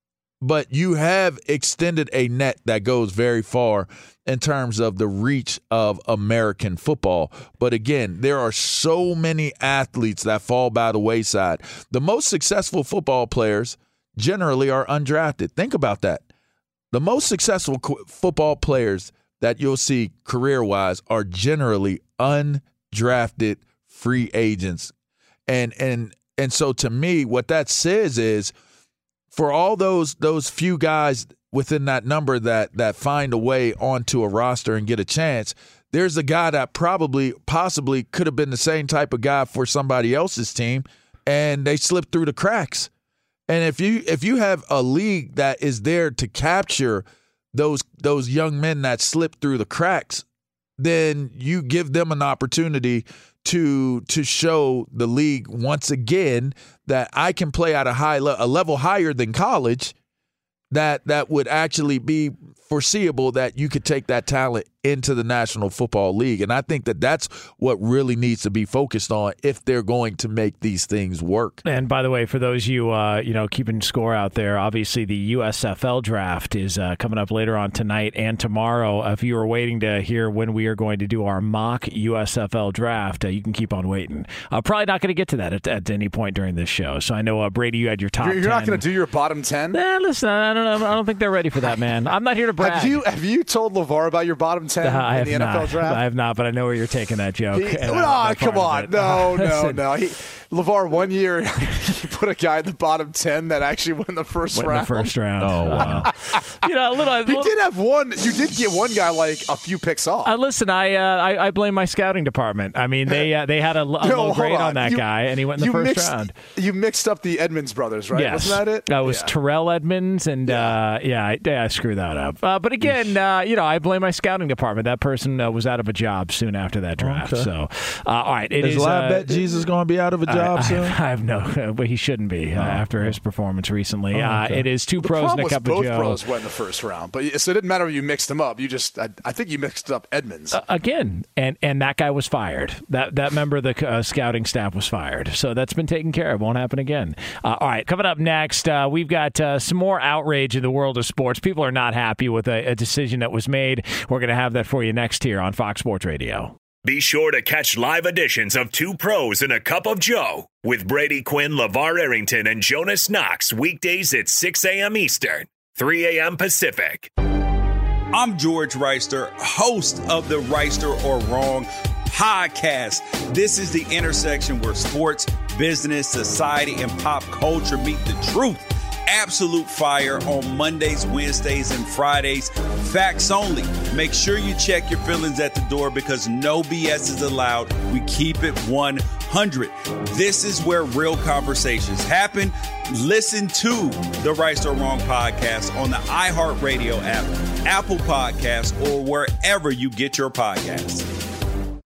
but you have extended a net that goes very far in terms of the reach of American football. But again, there are so many athletes that fall by the wayside. The most successful football players generally are undrafted. Think about that the most successful football players that you'll see career wise are generally undrafted free agents. And and and so to me what that says is for all those those few guys within that number that that find a way onto a roster and get a chance, there's a guy that probably possibly could have been the same type of guy for somebody else's team and they slipped through the cracks. And if you if you have a league that is there to capture those those young men that slip through the cracks, then you give them an opportunity to to show the league once again that I can play at a high le- a level higher than college that that would actually be foreseeable that you could take that talent into the National Football League. And I think that that's what really needs to be focused on if they're going to make these things work. And by the way, for those you uh, you know keeping score out there, obviously the USFL draft is uh, coming up later on tonight and tomorrow. If you are waiting to hear when we are going to do our mock USFL draft, uh, you can keep on waiting. Uh, probably not going to get to that at, at, any point during this show. So I know uh, Brady, you had your top. You're, you're not going to do your bottom ten. Nah, listen, I don't, I don't think they're ready for that, man. I'm not here to brag. Have you have you told LaVar about your bottom ten uh, in the not. Draft? I have not, but I know where you're taking that joke. He, oh, come on. No, no, no. He, LaVar, one year, he put a guy in the bottom 10 that actually won the first went round. the first round. Oh, wow. you know, a little, a little, did have one. You did get one guy like a few picks off. Uh, listen, I, uh, I, I blame my scouting department. I mean, they uh, they had a, a no, low grade on, on that you, guy, and he went in the first mixed, round. You mixed up the Edmunds brothers, right? Yes. Wasn't that it? That was yeah. Terrell Edmunds, and yeah, uh, yeah, I, yeah, I screwed that up. Uh, but again, uh, you know, I blame my scouting department. That person was out of a job soon after that draft. Okay. So, all right, it is. is I bet Jesus going to be out of a job I, soon. I, have no, but he shouldn't be uh, oh, after his performance recently. Oh, okay. uh, it is two the pros and a cup both of Joe. pros went in the first round, but so it didn't matter if you mixed them up. You just, I, I think you mixed up Edmunds uh, again, and and that guy was fired. That that member of the uh, scouting staff was fired. So that's been taken care of. Won't happen again. Uh, all right, coming up next, uh, we've got some more outrage in the world of sports. People are not happy with a, a decision that was made. We're going to have that for you next here on Fox Sports Radio. Be sure to catch live editions of Two Pros and a Cup of Joe with Brady Quinn, LaVar Arrington, and Jonas Knox weekdays at 6 a.m. Eastern, 3 a.m. Pacific. I'm George Reister, host of the Reister or Wrong podcast. This is the intersection where sports, business, society, and pop culture meet the truth absolute fire on Mondays, Wednesdays, and Fridays. Facts only. Make sure you check your feelings at the door because no BS is allowed. We keep it 100. This is where real conversations happen. Listen to the Right or Wrong podcast on the iHeartRadio app, Apple Podcasts, or wherever you get your podcasts.